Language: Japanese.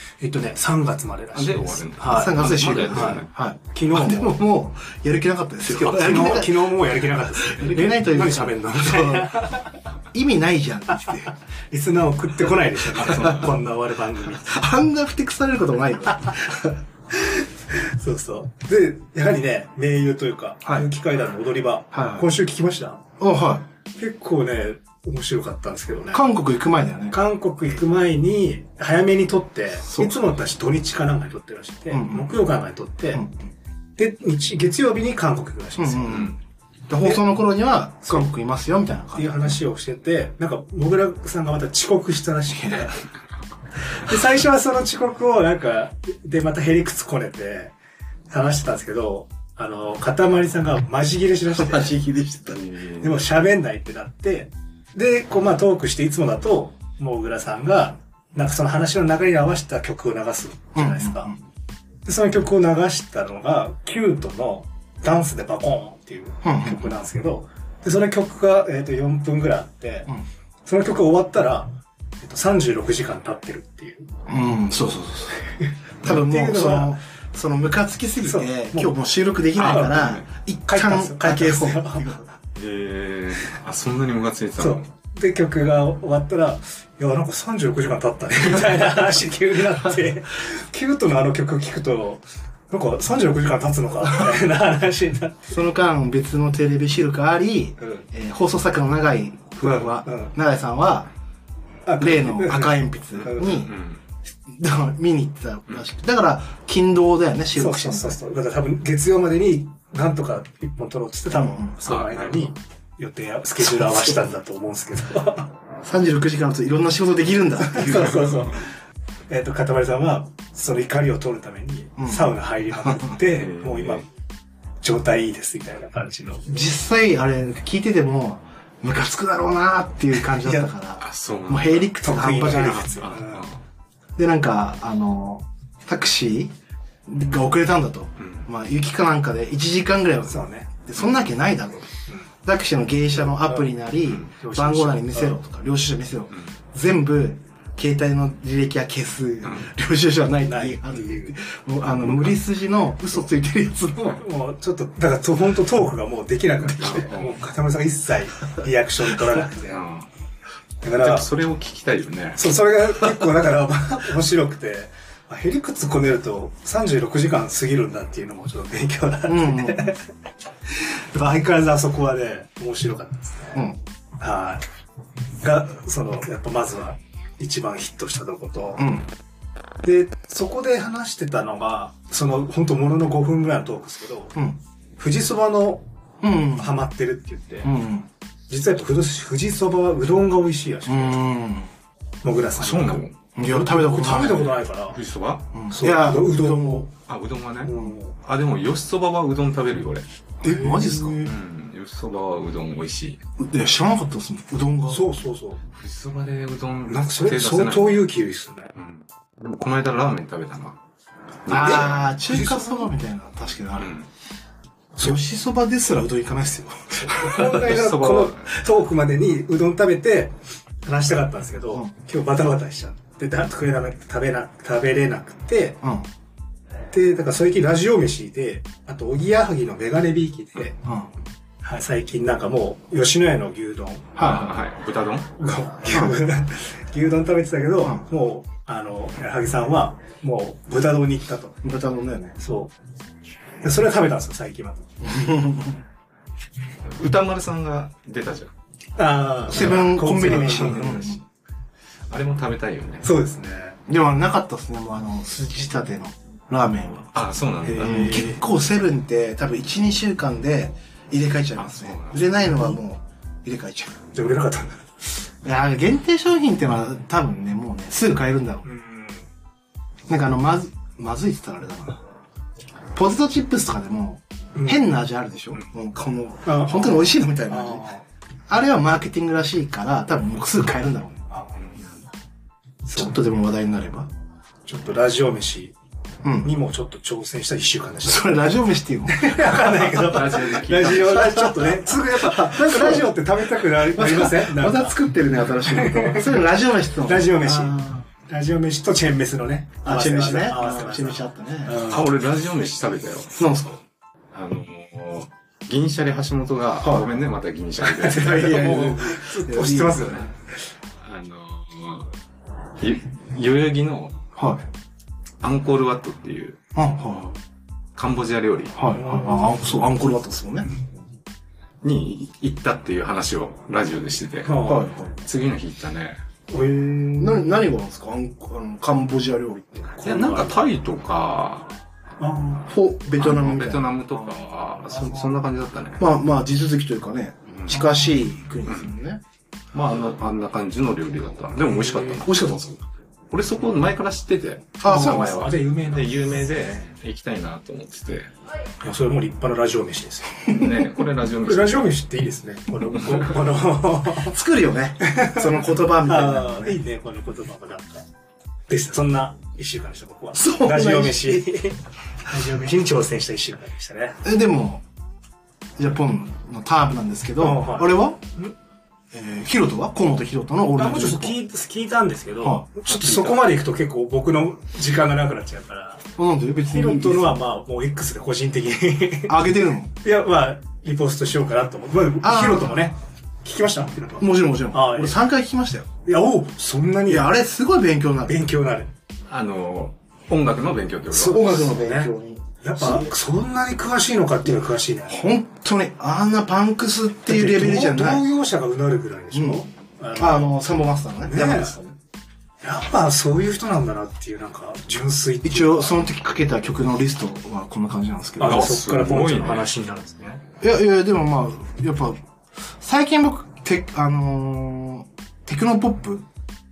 えっとね、3月までらしいで、終でわす。るんだ。はい。 3月で終まだ了。やってはたいね。はい。昨日もあでももう、やる気なかったですよ。昨日、昨日もうやる気なかったですね。やれないというか何喋んのそう意味ないじゃんって言って。リスナーを食ってこないでしょ、そのこんな終わる番組。 あんなふてくされることも ないよ。そうそう。で、やはりね、名優というか、はい空気階段の踊り場、はい今週聞きましたおは結構ね、面白かったんですけどねい。。韓国行く前だよね。韓国行く前に、早めに撮って、そういつも私土日かなんかに撮ってらしくて、うん木曜かなんかに撮って、うんで、日、月曜日に韓国行くらしいんですよ。うんうんうん。で放送の頃には、韓国いますよ、みたいなっ感てじ。いう話をしてて、なんか、もぐらさんがまた遅刻したら しくて。で、最初はその遅刻を、なんか、で、またへりくつこねて、話してたんですけど、あの、かたまりさんがマジ切れしだして。切れしてた。でも喋んないってなって、で、こうまあトークしていつもだと、もぐらさんが、なんかその話の流れに合わせた曲を流すじゃないですか。うんうんで、その曲を流したのが、キュートのダンスでバコーンっていううんうん曲なんですけど、で、その曲が、えっ、と、4分ぐらいあって、うんその曲終わったら、えっと、36時間経ってるっていう。うん、そうそうそうそう。多分も、っていううのそのは、その、ムカつきすぎそうて、もう今日もう収録できないかあらね、一帰ったん旦ですよ会計を帰ったん。えー、あ、そんなにムカついてたそのう。で、曲が終わったら、いや、なんか36時間経ったね、 みたいな話急になって、キュートのあの曲聞くと、なんか36時間経つのか、みたいな話になって。その間、別のテレビ収録あり、うんえー放送作家の永井ふわふわうん、永井さんは、あ例の赤鉛筆うんに う、ん。だから見に行ってたらしくて。だから、勤労だよね、収そう録しそうそうたそう。だから多分月曜までに、なんとか一本取ろうって言って、多うん分その間に予定やスケジュール合わせたんだと思うんですけど。 36時間だといろんな仕事できるんだっていう。そうそうそう。えっと、かたまりさんは、その怒りを取るためにうん、サウナ入りまくって、うんもう今、状態いいです、みたいな感じの。実際、あれ、聞いてても、ムカつくだろうなっていう感じだったかあ、そうら、なんもうだ。ヘリクツが半端じゃなかっ得意た。なやつあで、なんか、あの、タクシーが遅れたんだと。うんまあ、雪かなんかで1時間ぐらいはそうね。でそんなわけないだろう。タクシーの芸者のアプリなり、うん番号なり見せろとか、領収書見せろ。全部、携帯の履歴は消す。領収書はないっていうないっていうもうあの、無理筋の嘘ついてるやつの、もうちょっと、だからと、ほんとトークがもうできなくなってきて、もう片村さんが一切リアクション取らなくて。だかでもら、それを聞きたいよね。そう、それが結構だから、まあ面白くて、あヘリクツこねると36時間過ぎるんだっていうのもちょっと勉強だな。うん、うん、相変わらずあそこはね、面白かったですね。うん、はい。が、その、やっぱまずは一番ヒットしたとこと、うん、で、そこで話してたのが、その、本当ものの5分ぐらいのトークですけど、うん、富士そばのうん、ハマってるって言って、うん、実はやっぱ富士富士そばはうどんが美味しいらしい。うん。もぐらさん。そうなのいや、食べたことない。食べたことないから富。士そばうんそういや、うどんうどんも。あ、うどんはうね。んあ、でも、吉そばはうどん食べるよ、俺。え、マジっすかうん。吉そばはうどん美味しい。いや、知らなかったっすもん、うどんが。そうそうそう。富士そばでうどんなんかそれ相当勇気いるっすね。うん。でも、この間ラーメン食べたな。あー、中華そばみたいな、確かにあうる。ん。吉そばですらうどんいかないっすよ。本来はこのトークまでにうどん食べて話したかったんですけど、うん今日バタバタしちゃって、だ食えなくて食べな、食べれなくて、うん、うん、で、だから最近ラジオ飯で、あと、おぎやはぎのメガネビーキで、ははい最近なんかもう、吉野家の牛丼、いははいはい。豚丼 牛丼食べてたけど、うもう、あの、矢作さんは、もう、豚丼に行ったと。い。豚丼だよね。そう。でそれは食べたんですよ、最近ま歌丸さんが出たじゃん。た。ああ、セブンコンビニ飯コンビニうんあれも食べたいよね。そうですね。でもなかったっすね、もうあの、筋立てのラーメンは。あ、そうなんだ。へー結構セブンって多分1、2週間で入れ替えちゃいますあねそうなん。だ売れないのはもう入れ替えちゃじゃあ売れなかったんだ。う。いやー、限定商品ってのは多分ね、もうね、すぐ買えるんだろうん。う。なんかあの、まず、まずいって言ったらあれだな。ポテトチップスとかでも、うん変な味あるでしょ、もうこの、あ本当に美味しいのみたいな味。ああれはマーケティングらしいから、多分もうすぐ買えるんだろうね。ちょっとでも話題になれば。ちょっとラジオ飯うん。にもちょっと挑戦した一週間でしそれラジオ飯っていうのた。わかんないけど。ララジジオオ、で聞いラた。ジオ、ちょっとね、すぐやっぱ、なんかラジオって食べたくなりなりませんなまんかた作ってるね、新しい こと。それラジオ飯ってのラジオ飯あラジオ飯とチェーン飯のね。ー、あチェミシね。合わせあまチしェたミシあったね。あ、俺ラジオ飯食べたよ。なんすかあのー、銀シャリ橋本が、はいごめんね、また銀シャリで。いや いやいやもうずっと知ってますよね。あのー、ゆ、代々木のはい。アンコールワットっていうあ、はカンボジア料理い。はい。はい。あ、そう、アンコールワットですもんね。に行ったっていう話をラジオでしてて、はは次の日行ったね。い。えーい。な、何がなんですかアンコあの、カンボジア料理って。いや、なんかタイとか、あフォ、ベトナムみたベいトな。ナムとか、そそんな感じだったね。まあまあ、地続きというかね、近しい国ですもんね。まあ、あんな、あんな感じの料理だった。でも美味しかったな。美味しかったんですか俺そこ前から知ってて、あ、名そうなんで前すーはあ、。じゃあ有名な。で、い有名で行きたいなと思ってて。やそれもう立派なラジオ飯ですよ。ね、これラジオこれラ飯。ジオ飯っていいですね。この、ここの、作るよね。 その言葉みたいなのああ、ね。いいね、この言葉がなんか。でした。そんな一週間でした、僕は。そんなラ一週ジオ飯。 ラジオ飯に挑戦した一週間でしたね。え、でも、ジャポンのターブなんですけど、あはいあれはえー、ヒロトは河本ヒロトのオールナあイもうトちニょッっとポン聞い聞いたんですけど、はちょっとそこまで行くと結構僕の時間がなくなっちゃうから、あなんで別にヒいいロです。。トのはまあもう X で個人的に あげてるのいや、まあ、リポストしようかなと思って。まああ、ーヒロトもね、聞きましたヒロトは。もちろんもちろん。あ俺3回聞きましたよ。いや、おうそんないにや、あれすごい勉強になる。勉強になる。あの、音楽の勉強ってことそう音楽の勉強に。やっぱ、そんなに詳しいのかっていうのは詳しいね。本当に、あんなパンクスっていうレベルじゃだってない。同業者がうなるぐらいでしょ、うんあのあの、サンボマスターのね、ねえ山口さんね。やっぱそういう人なんだなっていう、なんか、純粋っていうか一応、その時かけた曲のリストはこんな感じなんですけど。ああそっからポンチョすごいのね話になるんですね。いやいや、でもまあ、やっぱ、最近僕、テク、あのーテクノポップ